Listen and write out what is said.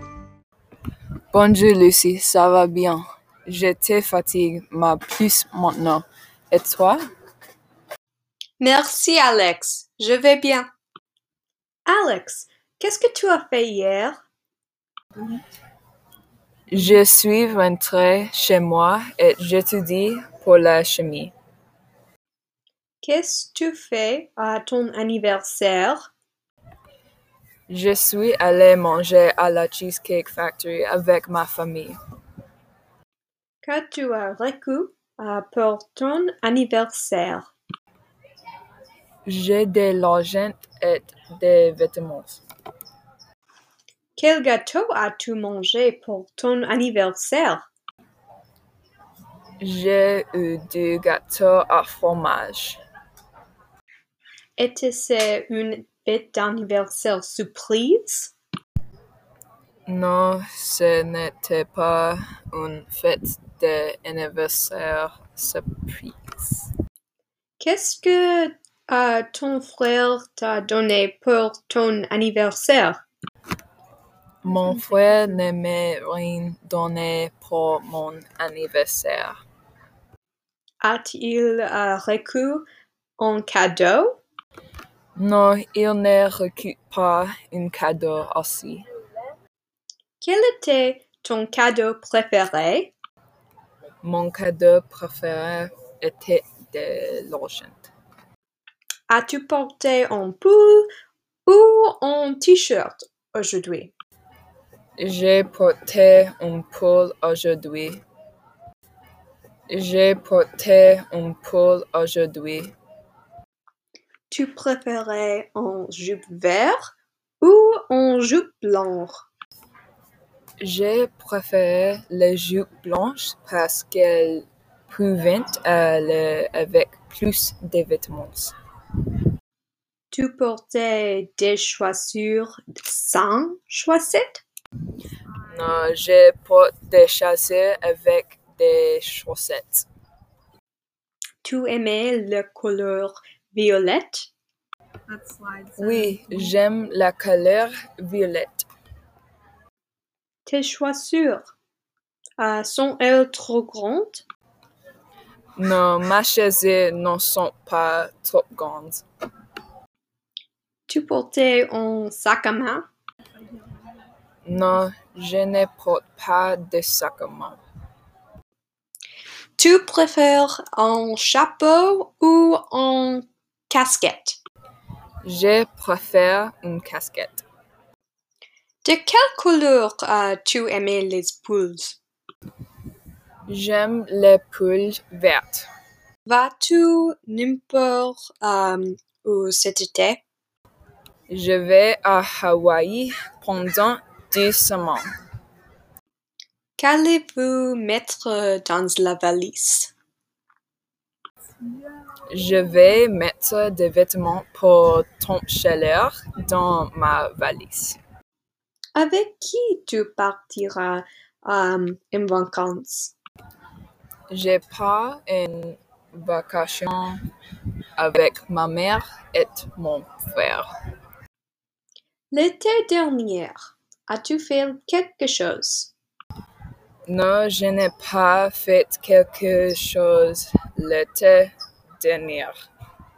Bonjour Lucie, ça va bien. J'étais fatiguée, mais plus maintenant. Et toi? Merci Alex, je vais bien. Alex, qu'est-ce que tu as fait hier? Je suis rentrée chez moi et j'étudie pour la chimie. Qu'est-ce que tu fais à ton anniversaire? Je suis allée manger à la Cheesecake Factory avec ma famille. Qu'as-tu reçu euh, pour ton anniversaire? J'ai des logettes et des vêtements. Quel gâteau as-tu mangé pour ton anniversaire? J'ai eu du gâteau à fromage. Était-ce une fête d'anniversaire surprise? Non, ce n'était pas une fête d'anniversaire surprise. Qu'est-ce que euh, ton frère t'a donné pour ton anniversaire? Mon frère ne m'a rien donné pour mon anniversaire. A-t-il euh, reçu un cadeau? Non, il ne recule pas un cadeau aussi. Quel était ton cadeau préféré? Mon cadeau préféré était des logettes. As-tu porté un pull ou un t-shirt aujourd'hui? J'ai porté un pull aujourd'hui. J'ai porté un pull aujourd'hui. Tu préférais un jupe vert ou un jupe blanche? J'ai préféré les jupes blanches parce qu'elles préventent euh, le- avec plus de vêtements. Tu portais des chaussures sans chaussettes? Non, je porte des chasseurs avec des chaussettes. Tu aimais la couleur violette? Oui, j'aime la couleur violette. Tes chaussures euh, sont-elles trop grandes? Non, ma chaussure ne sont pas trop grandes. Tu portais un sac à main? Non, je ne porte pas de sac à main. Tu préfères un chapeau ou un casquette? Je préfère une casquette. De quelle couleur euh, tu aimais les poules? J'aime les poules vertes. Vas-tu n'importe euh, où cet été? Je vais à Hawaï pendant deux semaines. Qu'allez-vous mettre dans la valise? Je vais mettre des vêtements pour ton chaleur dans ma valise. Avec qui tu partiras euh, en vacances? Je pars en vacation avec ma mère et mon frère. L'été dernier, as-tu fait quelque chose? Non, je n'ai pas fait quelque chose l'été dernier.